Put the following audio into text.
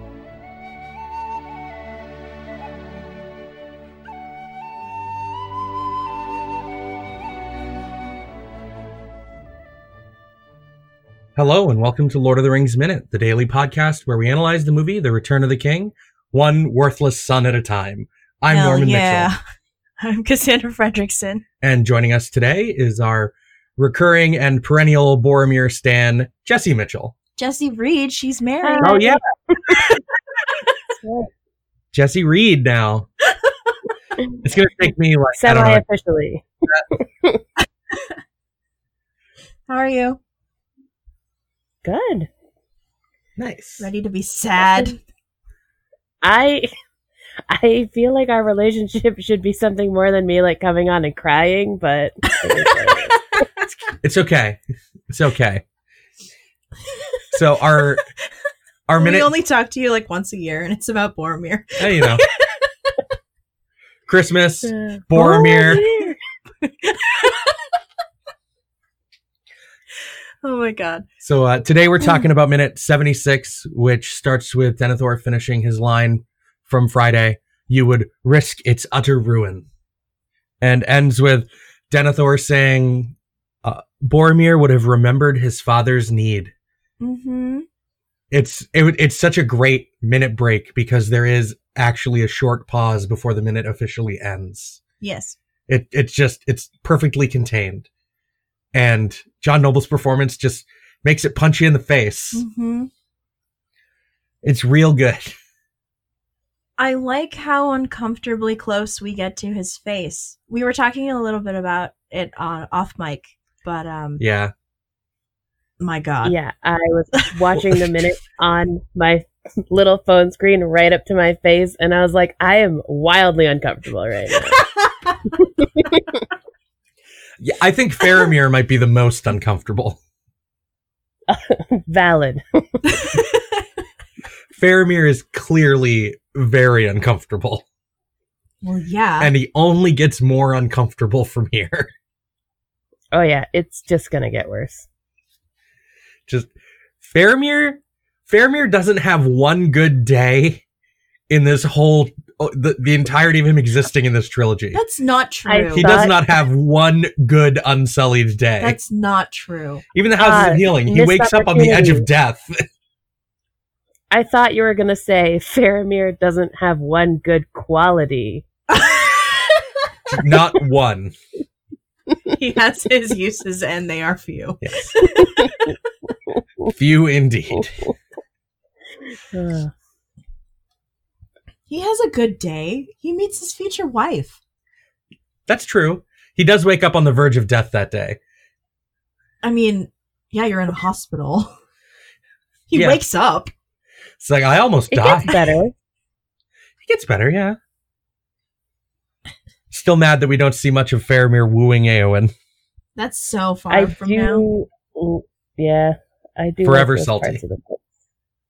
Hello, and welcome to Lord of the Rings Minute, the daily podcast where we analyze the movie The Return of the King, one worthless son at a time. I'm Hell Norman yeah. Mitchell, I'm Cassandra Fredrickson. and joining us today is our recurring and perennial Boromir Stan, Jesse Mitchell. Jessie Reed, she's married. Oh, yeah. Jesse Reed now. It's going to take me like, I don't Semi know, officially. How are you? Good. nice. Ready to be sad? I I feel like our relationship should be something more than me like coming on and crying, but It's okay. It's okay. So our our minute We only talk to you like once a year, and it's about Boromir. hey, you know. Christmas, Uh, Boromir. Boromir. Oh my god. So uh, today we're talking about minute 76, which starts with Denethor finishing his line from Friday, you would risk its utter ruin. And ends with Denethor saying, uh, Boromir would have remembered his father's need. Mm-hmm. It's it, it's such a great minute break because there is actually a short pause before the minute officially ends. Yes. It it's just it's perfectly contained, and John Noble's performance just makes it punch you in the face. Mm-hmm. It's real good. I like how uncomfortably close we get to his face. We were talking a little bit about it on off mic, but um, Yeah, my Uh, god. Yeah, I was watching the minute on my little phone screen right up to my face and I was like, I am wildly uncomfortable right now. yeah. I think Faramir might be the most uncomfortable. Valid. Faramir is clearly very uncomfortable, Well, yeah. and he only gets more uncomfortable from here. Oh yeah, it's just gonna get worse. Just Faramir. Faramir doesn't have one good day in this whole oh, the, the entirety of him existing in this trilogy. That's not I true. He does not have one good unsullied day. That's not true. Even the houses Ah, of healing, he missed wakes up on the edge of opportunity. death. I thought you were gonna say Faramir doesn't have one good quality. Not one. he has his uses, and they are few. Yes. Few indeed. Ugh. He has a good day. He meets his future wife. That's true. He does wake up on the verge of death that day. I mean, yeah, you're in a hospital. He Yeah. wakes up. It's like I almost It died. gets better. He gets better, yeah. Still mad that we don't see much of Faramir wooing Eowyn. That's so far I from now. do. Yeah, I do. Forever like those salty. parts of the book.